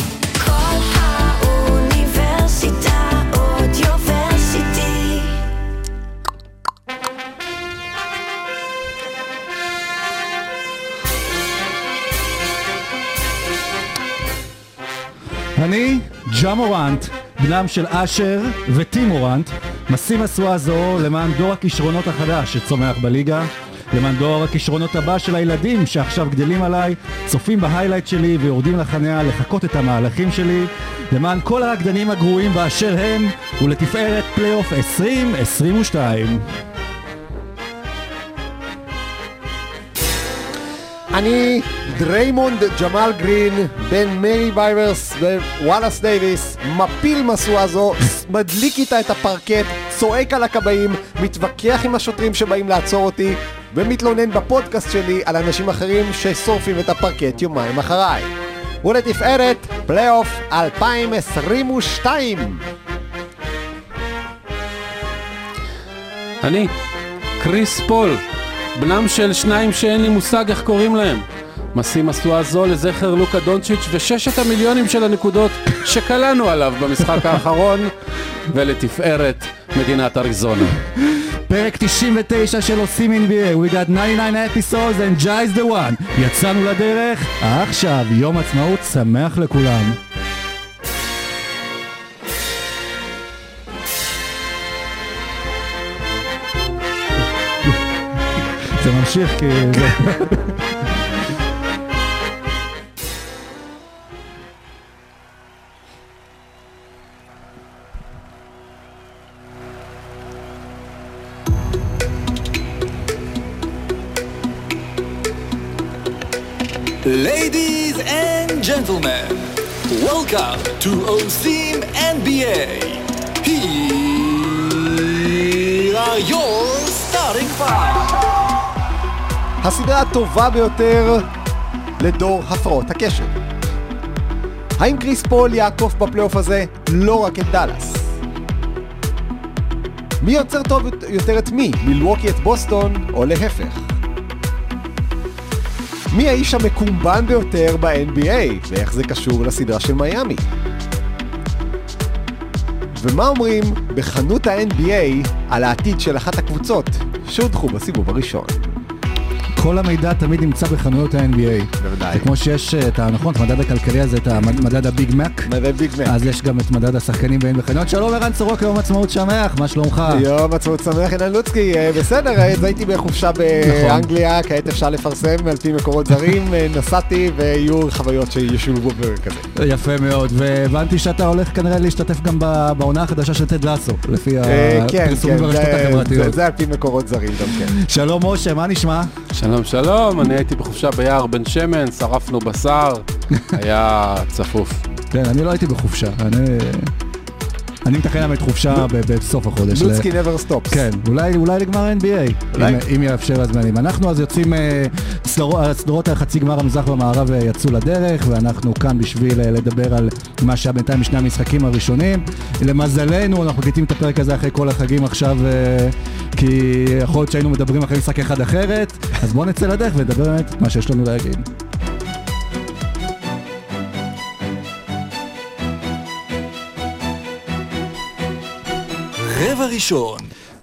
כל האוניברסיטה אודיוורסיטי. אני ג'ה מורנט, בנם של אשר וטים מורנט, משים זו למען דור הכישרונות החדש שצומח בליגה, למען דור הכישרונות הבא של הילדים שעכשיו גדלים עליי, צופים בהיילייט שלי ויורדים לחניה לחקות את המהלכים שלי, למען כל הרקדנים הגרועים באשר הם, ולתפארת פלייאוף 2022. אני דריימונד ג'מאל גרין, בן מרי וייברס ווואלאס דייוויס, מפיל משואה זו, מדליק איתה את הפרקט, צועק על הכבאים, מתווכח עם השוטרים שבאים לעצור אותי, ומתלונן בפודקאסט שלי על אנשים אחרים ששורפים את הפרקט יומיים אחריי. ולתפארת, פלייאוף 2022! אני, קריס פול, בנם של שניים שאין לי מושג איך קוראים להם. משים משואה זו לזכר לוקה דונצ'יץ' וששת המיליונים של הנקודות שקלענו עליו במשחק האחרון, ולתפארת מדינת אריזונה. פרק 99 של עושים NBA, we got 99 episodes and Jai is the one. יצאנו לדרך, עכשיו יום עצמאות שמח לכולם. זה ממשיך כי... Ladies and gentlemen, welcome to OSIM NBA. Here are your starting five. הסדרה הטובה ביותר לדור הפרעות הקשב. האם קריס פול יעקוף בפלייאוף הזה לא רק את דאלאס? מי יוצר טוב יותר את מי, מילווקי את בוסטון או להפך? מי האיש המקומבן ביותר ב-NBA ואיך זה קשור לסדרה של מיאמי? ומה אומרים בחנות ה-NBA על העתיד של אחת הקבוצות שהודחו בסיבוב הראשון? כל המידע תמיד נמצא בחנויות ה-NBA. בוודאי. זה כמו שיש אה, את ה... נכון, את המדד הכלכלי הזה, את המדד הביג מק. מדד ביג מן. אז יש גם את מדד השחקנים בין בחנויות. שלום ערן סורוק, יום עצמאות שמח, מה שלומך? יום עצמאות שמח, אילן לוצקי, אה, בסדר, אה, אז הייתי בחופשה באנגליה, כעת אפשר לפרסם על פי מקורות זרים, אה, נסעתי ויהיו חוויות שישולבו בפרק הזה. יפה מאוד, והבנתי שאתה הולך כנראה להשתתף גם בעונה החדשה של טד לסו, לפי אה, כן, הפרסומים כן, ברשתות החברתיות. זה על פי מקורות זרים גם כן. שלום משה, מה נשמע? שלום שלום, אני הייתי בחופשה ביער בן שמן, שרפנו בשר, היה צפוף. כן, אני לא הייתי בחופשה, אני... אני מתכנן באמת חופשה ב- בסוף החודש. לוצקי never stops. כן, אולי, לגמר NBA. אם, יאפשר הזמנים. אנחנו אז יוצאים, אה, סדרו- הסדרות החצי גמר המזרח והמערב אה, יצאו לדרך, ואנחנו כאן בשביל אה, לדבר על מה שהיה בינתיים בשני המשחקים הראשונים. למזלנו, אנחנו מקליטים את הפרק הזה אחרי כל החגים עכשיו, אה, כי יכול להיות שהיינו מדברים אחרי משחק אחד אחרת, אז בואו נצא לדרך ונדבר באמת את מה שיש לנו להגיד. רבע ראשון,